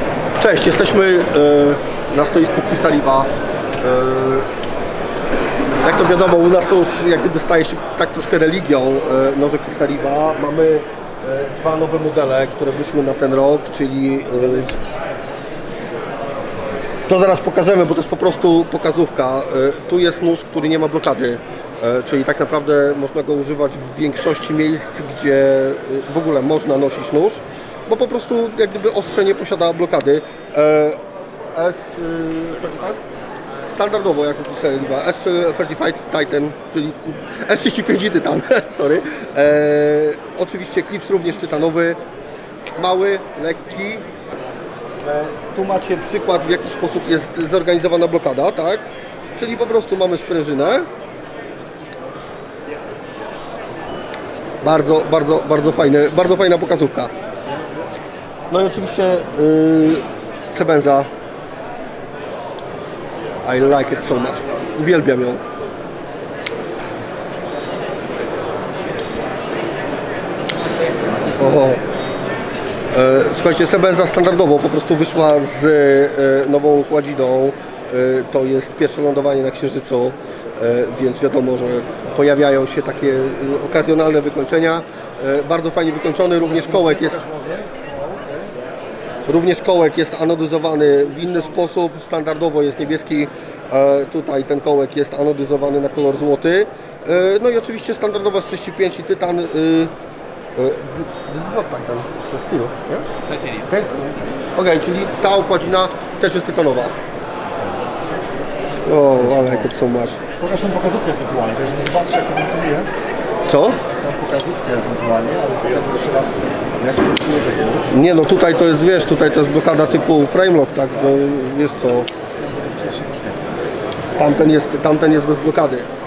Cześć, jesteśmy e, na stoisku Pisaliwa. E, jak to wiadomo, u nas to już jak gdyby staje się tak troszkę religią e, noże Pisaliwa. Mamy dwa nowe modele, które wyszły na ten rok, czyli to zaraz pokażemy, bo to jest po prostu pokazówka. Tu jest nóż, który nie ma blokady, czyli tak naprawdę można go używać w większości miejsc, gdzie w ogóle można nosić nóż, bo po prostu jak gdyby ostrze nie posiada blokady. E, S, e, tak? standardowo, jak opisałem, S35 Titan, czyli S35 i Tytan, sorry. E, oczywiście klips również tytanowy, mały, lekki, E, Tu macie przykład, w jaki sposób jest zorganizowana blokada, tak? Czyli po prostu mamy sprężynę. Bardzo, bardzo, bardzo fajne, bardzo fajna pokazówka. No i oczywiście yy, Sebenza. I like it so much. Uwielbiam ją. Oho. E, Słuchajcie, Sebenza standardowo po prostu wyszła z e, nową układziną. E, To jest pierwsze lądowanie na Księżycu, więc wiadomo, że pojawiają się takie okazjonalne wykończenia. Bardzo fajnie wykończony, również kołek jest Również kołek jest anodyzowany w inny sposób, standardowo jest niebieski, e, tutaj ten kołek jest anodyzowany na kolor złoty. E, No i oczywiście standardowa z 35 i tytan. This is not titan, it's steel, nie? Titanium. Okej, czyli ta okładzina też jest tytanowa. O, ale jak so much. Pokaż tą pokazówkę ewentualnie, tak żeby zobaczyć jak to funkcjonuje. Co? Tą pokazówkę ewentualnie, ale pokażę jeszcze raz jak to funkcjonuje. Nie no, tutaj to jest, wiesz, tutaj to jest blokada typu frame lock, tak? No, wiesz co, tamten jest, tamten jest bez blokady.